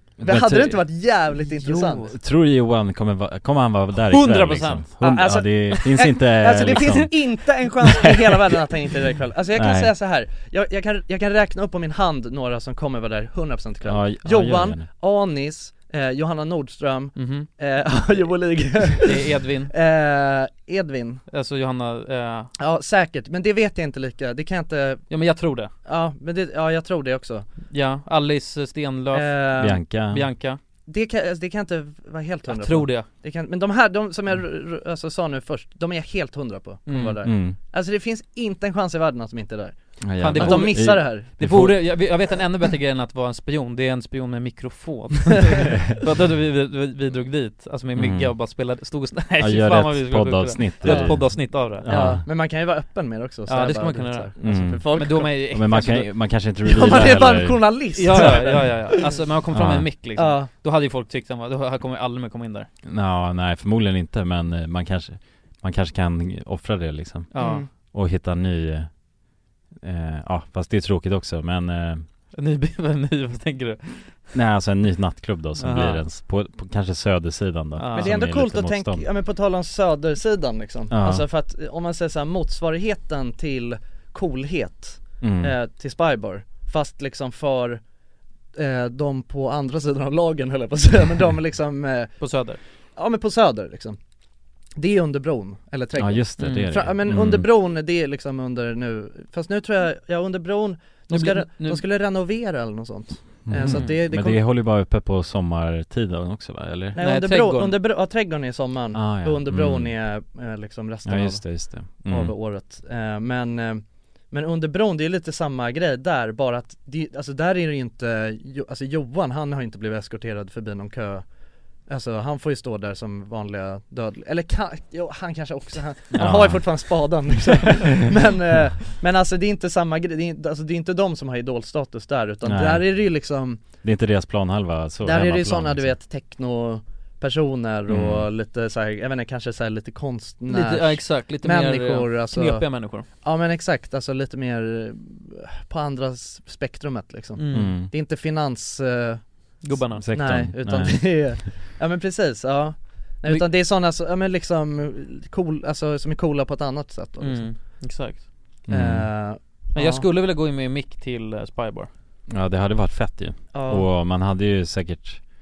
Men hade tr- det inte varit jävligt intressant? Tror du Johan kommer, va- kommer han vara där 100%. ikväll liksom? Ja, Hund- alltså- ja, det finns Eh, inte Alltså det liksom, finns inte en chans i hela världen att han inte är där ikväll Alltså jag kan Nej. säga så här. Jag, jag, kan, jag kan räkna upp på min hand några som kommer vara där 100% ikväll Ja, ja, gör det Johan, nu. Anis, eh, Johanna Nordström, Mhm. eh, Joel Ige, Det är Edvin, eh, Edvin alltså Johanna, eh, Ja säkert, men det vet jag inte lika, det kan jag inte, ja men jag tror det ja men det, ja jag tror det också Ja, Alice Stenlöf, Eh, Bianca, Bianca det kan, alltså, det kan jag inte vara helt hundra Jag på tror det Det kan, men de här, de som jag r- r- alltså, sa nu först, de är jag helt hundra på kommer Mm, vara där Mm. Alltså det finns inte en chans i världen att de inte är där Ja, Fan, det Att jävlar. de borde- missar det här Det Vi får- vore, jag, jag vet en ännu bättre grej än att vara en spion, det är en spion med mikrofon Fattar du, vi, vi, vi, vi drog dit, alltså med mygga Mm. och bara spelade, stod och sn- nej Ja, fy gör vad vi ett skulle vara sjuka. poddavsnitt Gör ett i- poddavsnitt av det ja. Ja. men man kan ju vara öppen med det också så Ja här det ska bara man kunna direkt göra så här. Alltså, för Mm. folk Men då är man ju Ja, Men man, kanske- kan, man kanske inte Ja revealar man är bara en heller. journalist! Ja ja, ja ja, ja. alltså man kom fram med Ja. en mick liksom, ja. då hade ju folk tyckt att då här kommer jag aldrig mer komma in där Ja, nej förmodligen inte men eh, man kanske, man kanske kan offra det liksom Ja, Mm. och hitta en ny eh, eh, Ja, fast det är tråkigt också men eh, en ny, en ny, vad tänker du? Nej alltså en ny nattklubb då som Aha. blir ens, på, på kanske södersidan då Ja. Men det som är ändå coolt Alltså, lite att tänka, motstånd. ja men på tal om södersidan liksom Ja. Alltså för att eh, om man säger så här, motsvarigheten till coolhet mm. eh, till Spybar Fast liksom för eh, de på andra sidan av lagen höll jag på att säga, men de är liksom, eh, På Söder? ja men på söder liksom Det är under bron, eller Ja trädgården just det, det är Fra- det ja, men Mm. under bron, det är liksom under nu, fast nu tror jag, ja under bron, de, Nu ska, blir- re- nu- de skulle renovera eller något sånt eh, Mm. Så att det, det Men kom, det håller ju bara uppe på sommartiden också va, eller? nej, Nej, under bron, trädgården. under bro, ja, trädgården är i sommaren Ah, ja. och under bron Mm. är eh, liksom resten Ja av- just det, just det av mm. året eh, men, eh, men under bron, det är lite samma grej där bara att det, alltså där är det ju inte Jo- Alltså Johan han har inte blivit eskorterad förbi någon kö Alltså han får ju stå där som vanliga dödliga, eller kan, jo, han kanske också, han, han Ja. har ju fortfarande spaden liksom. men, eh, men alltså det är inte samma grej, det är, inte- alltså, det är inte de som har idolstatus där utan Nej. där är det ju liksom Det är inte deras planhalva så där är det ju hemmaplan, sådana du liksom. vet technopersoner och Mm. lite såhär, jag vet inte kanske såhär lite konstnärs Lite, ja exakt, lite mer människor eh, alltså knepiga människor Ja men exakt, alltså lite mer eh, på andra s- spektrumet liksom mm. mm. Det är inte finans, eh, Gubbarna Sektorn. nej utan Nej. det är, ja men precis, ja nej, Men- Utan det är sådana, som- ja men liksom, cool, alltså som är coola på ett annat sätt då, liksom. mm. Exakt mm. Eh, Men ja. jag skulle vilja gå in med mick till eh, Spybar Ja det hade varit fett ju ja. Och man hade ju säkert